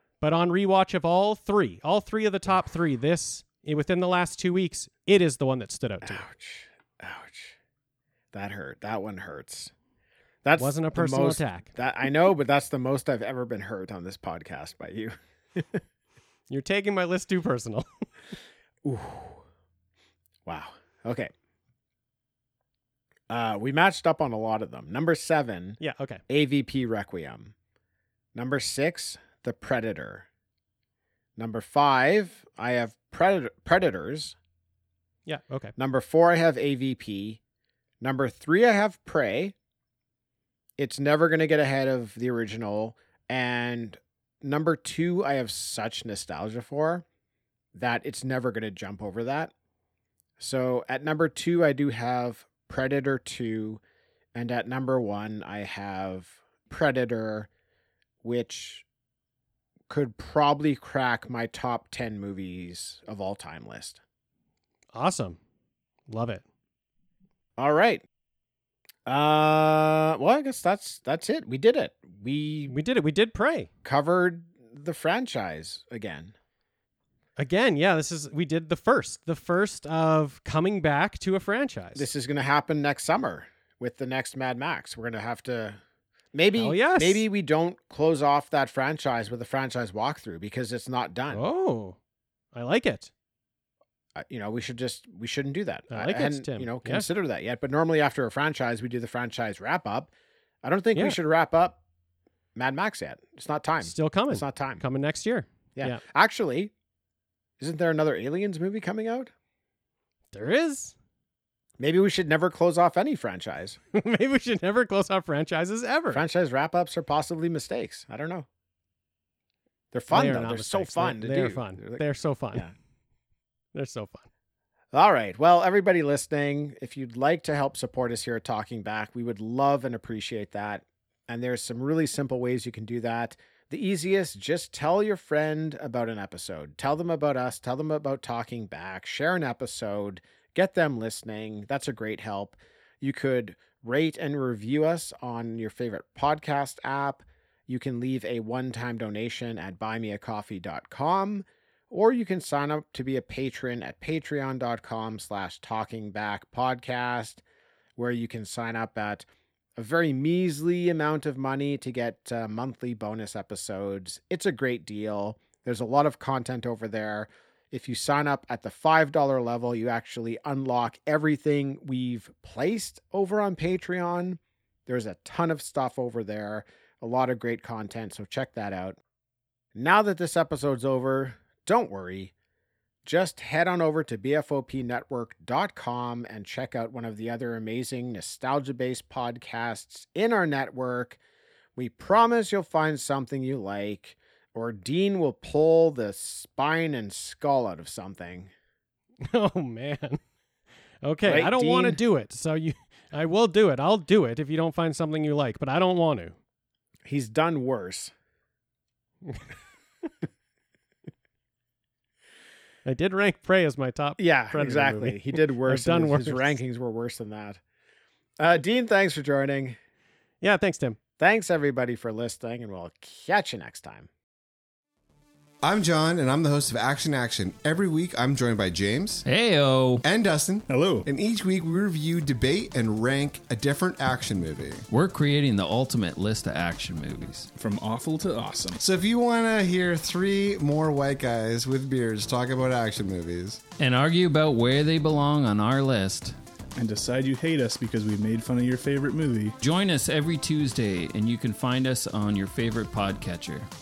But on rewatch of all three, all three of the top three, this eh, within the last two weeks, it is the one that stood out to me. Ouch. That hurt. That one hurts. That Wasn't a personal most- attack. That I know, but that's the most I've ever been hurt on this podcast by you. You're taking my list too personal. Ooh. Wow. Okay. Uh, we matched up on a lot of them. Number seven, yeah, okay. AVP Requiem. Number six, The Predator. Number five, I have Predator- Predators. Yeah, okay. Number four, I have AVP. Number three, I have Prey. It's never going to get ahead of the original. And number two, I have such nostalgia for that it's never going to jump over that. So at number two, I do have Predator 2. And at number one, I have Predator, which could probably crack my top 10 movies of all time list. Awesome. Love it. All right. Uh well, I guess that's that's it. We did it. We We did it. We did Prey. covered the franchise again. Again, yeah, this is we did the first. The first of coming back to a franchise. This is going to happen next summer with the next Mad Max. We're going to have to maybe Hell yes. maybe we don't close off that franchise with a franchise walkthrough because it's not done. Oh. I like it. You know, we should just we shouldn't do that. I like it, hadn't, Tim. You know, Yeah. consider that yet. But normally after a franchise, we do the franchise wrap up. I don't think Yeah. we should wrap up Mad Max yet. It's not time. Still coming. It's not time. coming next year. Yeah. Yeah. Actually, isn't there another Aliens movie coming out? There is. Maybe we should never close off any franchise. Maybe we should never close off franchises ever. franchise wrap ups are possibly mistakes. I don't know. They're fun They though. They're so fun They- to They're fun. They're like- They're so fun. Yeah. They're so fun. All right. Well, everybody listening, if you'd like to help support us here at Talking Back, we would love and appreciate that. And there's some really simple ways you can do that. The easiest, just tell your friend about an episode. Tell them about us, tell them about Talking Back, share an episode, get them listening. That's a great help. You could rate and review us on your favorite podcast app. You can leave a one-time donation at buymeacoffee.com or you can sign up to be a patron at patreon.com slash talking back podcast where you can sign up at a very measly amount of money to get uh, monthly bonus episodes. It's a great deal. There's a lot of content over there. If you sign up at the $5 level you actually unlock everything we've placed over on patreon. There's a ton of stuff over there a lot of great content so check that out. Now that this episode's over don't worry. Just head on over to BFOPnetwork.com and check out one of the other amazing nostalgia based podcasts in our network. We promise you'll find something you like, or Dean will pull the spine and skull out of something. Oh man. Okay, Right, I don't want to do it. So you I will do it. I'll do it if you don't find something you like, but I don't want to. He's done worse. I did rank Prey as my top. Yeah, exactly. movie. He did worse. done his, his rankings were worse than that. Uh, Dean, thanks for joining. Yeah, thanks, Tim. Thanks, everybody, for listening, and we'll catch you next time. I'm John, and I'm the host of Action Action. Every week, I'm joined by James Heyo. and Dustin. Hello. And each week, we review, debate, and rank a different action movie. We're creating the ultimate list of action movies. From awful to awesome. So if you want to hear three more white guys with beards talk about action movies, And argue about where they belong on our list. And decide you hate us because we've made fun of your favorite movie. Join us every Tuesday, and you can find us on your favorite podcatcher.